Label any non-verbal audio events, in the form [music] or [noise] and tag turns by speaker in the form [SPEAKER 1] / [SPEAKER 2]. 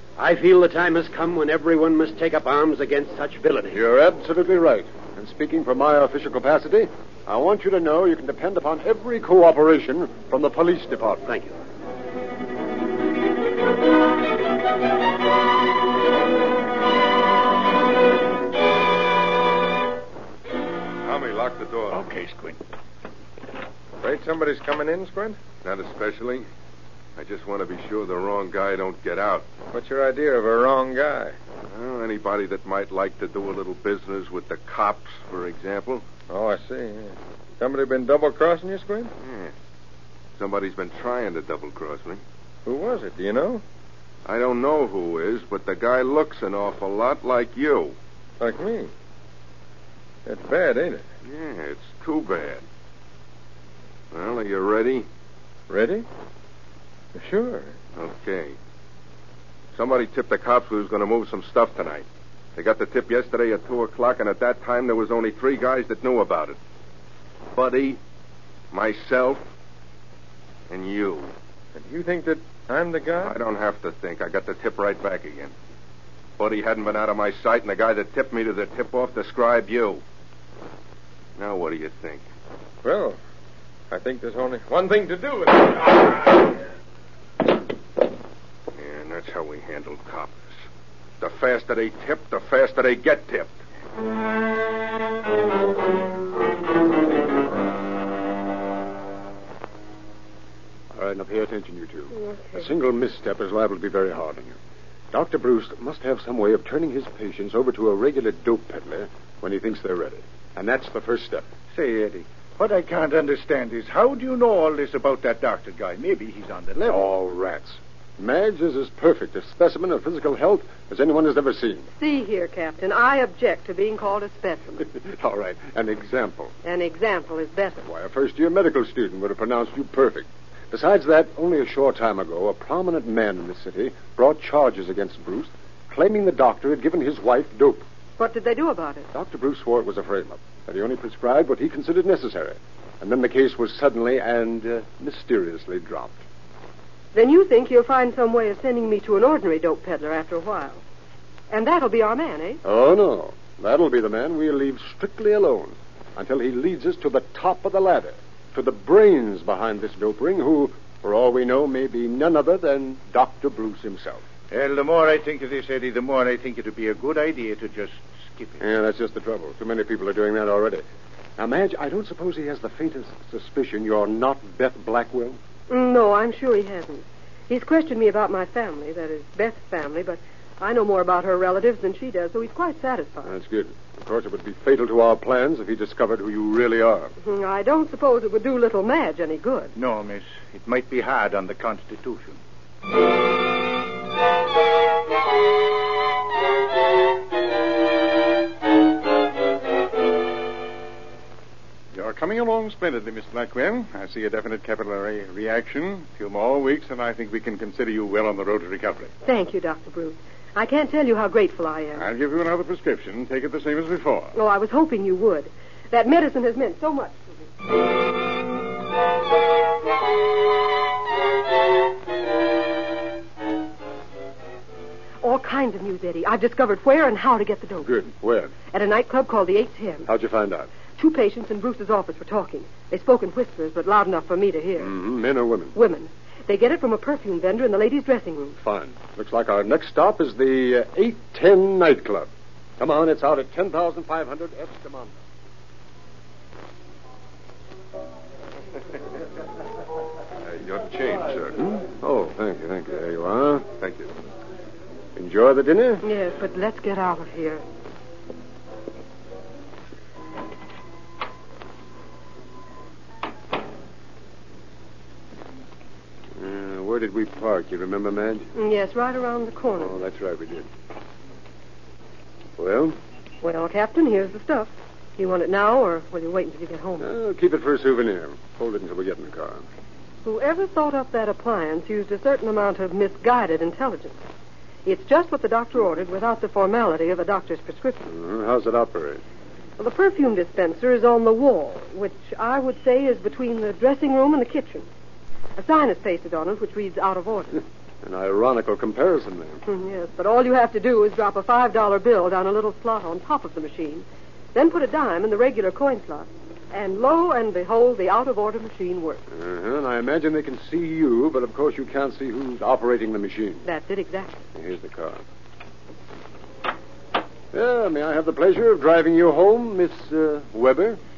[SPEAKER 1] I feel the time has come when everyone must take up arms against such villainy.
[SPEAKER 2] You're absolutely right. And speaking from my official capacity, I want you to know you can depend upon every cooperation from the police department.
[SPEAKER 1] Thank you.
[SPEAKER 3] Tommy, lock the door.
[SPEAKER 4] Okay, Squint.
[SPEAKER 3] Afraid somebody's coming in, Squint? Not especially. I just want to be sure the wrong guy don't get out.
[SPEAKER 5] What's your idea of a wrong guy?
[SPEAKER 3] Well, anybody that might like to do a little business with the cops, for example.
[SPEAKER 5] Oh, I see. Somebody been double crossing you, Squint?
[SPEAKER 3] Yeah. Somebody's been trying to double cross me.
[SPEAKER 5] Who was it? Do you know?
[SPEAKER 3] I don't know who is, but the guy looks an awful lot like you.
[SPEAKER 5] Like me. That's bad, ain't it?
[SPEAKER 3] Yeah, it's too bad. Well, are you ready?
[SPEAKER 5] Ready? Sure.
[SPEAKER 3] Okay. Somebody tipped the cops we was going to move some stuff tonight. They got the tip yesterday at 2 o'clock, and at that time there was only three guys that knew about it. Buddy, myself, and you.
[SPEAKER 5] And you think that I'm the guy?
[SPEAKER 3] I don't have to think. I got the tip right back again. Buddy hadn't been out of my sight, and the guy that tipped me to the tip-off described you. Now, what do you think?
[SPEAKER 5] Well, I think there's only one thing to do with it.
[SPEAKER 3] Yeah, and that's how we handle coppers. The faster they tip, the faster they get tipped.
[SPEAKER 2] All right, now pay attention, you two. A single misstep is liable to be very hard on you. Dr. Bruce must have some way of turning his patients over to a regular dope peddler when he thinks they're ready. And that's the first step.
[SPEAKER 4] Say, Eddie, what I can't understand is how do you know all this about that doctor guy? Maybe he's on the level.
[SPEAKER 2] All rats. Madge is as perfect a specimen of physical health as anyone has ever seen.
[SPEAKER 6] See here, Captain, I object to being called a specimen. [laughs]
[SPEAKER 2] All right, an example.
[SPEAKER 6] An example is better.
[SPEAKER 2] Why, a first year medical student would have pronounced you perfect. Besides that, only a short time ago, a prominent man in the city brought charges against Bruce, claiming the doctor had given his wife dope.
[SPEAKER 6] What did they do about it?
[SPEAKER 2] Dr. Bruce swore it was a frame up, that he only prescribed what he considered necessary. And then the case was suddenly and uh, mysteriously dropped.
[SPEAKER 6] Then you think you'll find some way of sending me to an ordinary dope peddler after a while. And that'll be our man, eh?
[SPEAKER 2] Oh, no. That'll be the man we'll leave strictly alone until he leads us to the top of the ladder, to the brains behind this dope ring, who, for all we know, may be none other than Dr. Bruce himself.
[SPEAKER 4] Well, the more I think of this, Eddie, the more I think it would be a good idea to just skip it.
[SPEAKER 2] Yeah, that's just the trouble. Too many people are doing that already. Now, Madge, I don't suppose he has the faintest suspicion you're not Beth Blackwell?
[SPEAKER 6] No, I'm sure he hasn't. He's questioned me about my family, that is, Beth's family, but I know more about her relatives than she does, so he's quite satisfied.
[SPEAKER 2] That's good. Of course, it would be fatal to our plans if he discovered who you really are.
[SPEAKER 6] Hmm, I don't suppose it would do little Madge any good.
[SPEAKER 4] No, miss. It might be hard on the Constitution.
[SPEAKER 7] You're coming along splendidly, Miss Blackwell. I see a definite capillary reaction. A few more weeks, and I think we can consider you well on the road to recovery.
[SPEAKER 6] Thank you, Dr. Bruce. I can't tell you how grateful I am.
[SPEAKER 7] I'll give you another prescription. Take it the same as before.
[SPEAKER 6] Oh, I was hoping you would. That medicine has meant so much to me. All kinds of news, Eddie. I've discovered where and how to get the dope.
[SPEAKER 2] Good. Where?
[SPEAKER 6] At a nightclub called the 810.
[SPEAKER 2] How'd you find out?
[SPEAKER 6] Two patients in Bruce's office were talking. They spoke in whispers, but loud enough for me to hear.
[SPEAKER 2] Mm-hmm. Men or women?
[SPEAKER 6] Women. They get it from a perfume vendor in the ladies' dressing room.
[SPEAKER 2] Fine. Looks like our next stop is the uh, 810 nightclub. Come on, it's out at 10,500 Estamanda. [laughs]
[SPEAKER 5] Uh, your change, sir.
[SPEAKER 2] Hmm? Oh, thank you, thank you. There you are. Thank you. Enjoy the dinner?
[SPEAKER 6] Yes, but let's get out of here.
[SPEAKER 2] Uh, where did we park? You remember, Madge?
[SPEAKER 6] Yes, right around the corner.
[SPEAKER 2] Oh, that's right, we did. Well,
[SPEAKER 6] Well, Captain, here's the stuff. Do You want it now, or will you wait until you get home?
[SPEAKER 2] uh, keep it for a souvenir. Hold it until we get in the car.
[SPEAKER 6] Whoever thought up that appliance used a certain amount of misguided intelligence. It's just what the doctor ordered without the formality of a doctor's prescription.
[SPEAKER 2] Uh, how's it operate?
[SPEAKER 6] Well, the perfume dispenser is on the wall, which I would say is between the dressing room and the kitchen. A sign is pasted on it which reads out of order. [laughs]
[SPEAKER 2] An ironical comparison, then.
[SPEAKER 6] Hmm, yes, but all you have to do is drop a $5 bill down a little slot on top of the machine, then put a dime in the regular coin slot, and lo and behold, the out of order machine works.
[SPEAKER 2] Uh-huh, and I imagine they can see you, but of course you can't see who's operating the machine.
[SPEAKER 6] That's it exactly.
[SPEAKER 2] Here's the car. Yeah, may I have the pleasure of driving you home, Miss uh, Weber?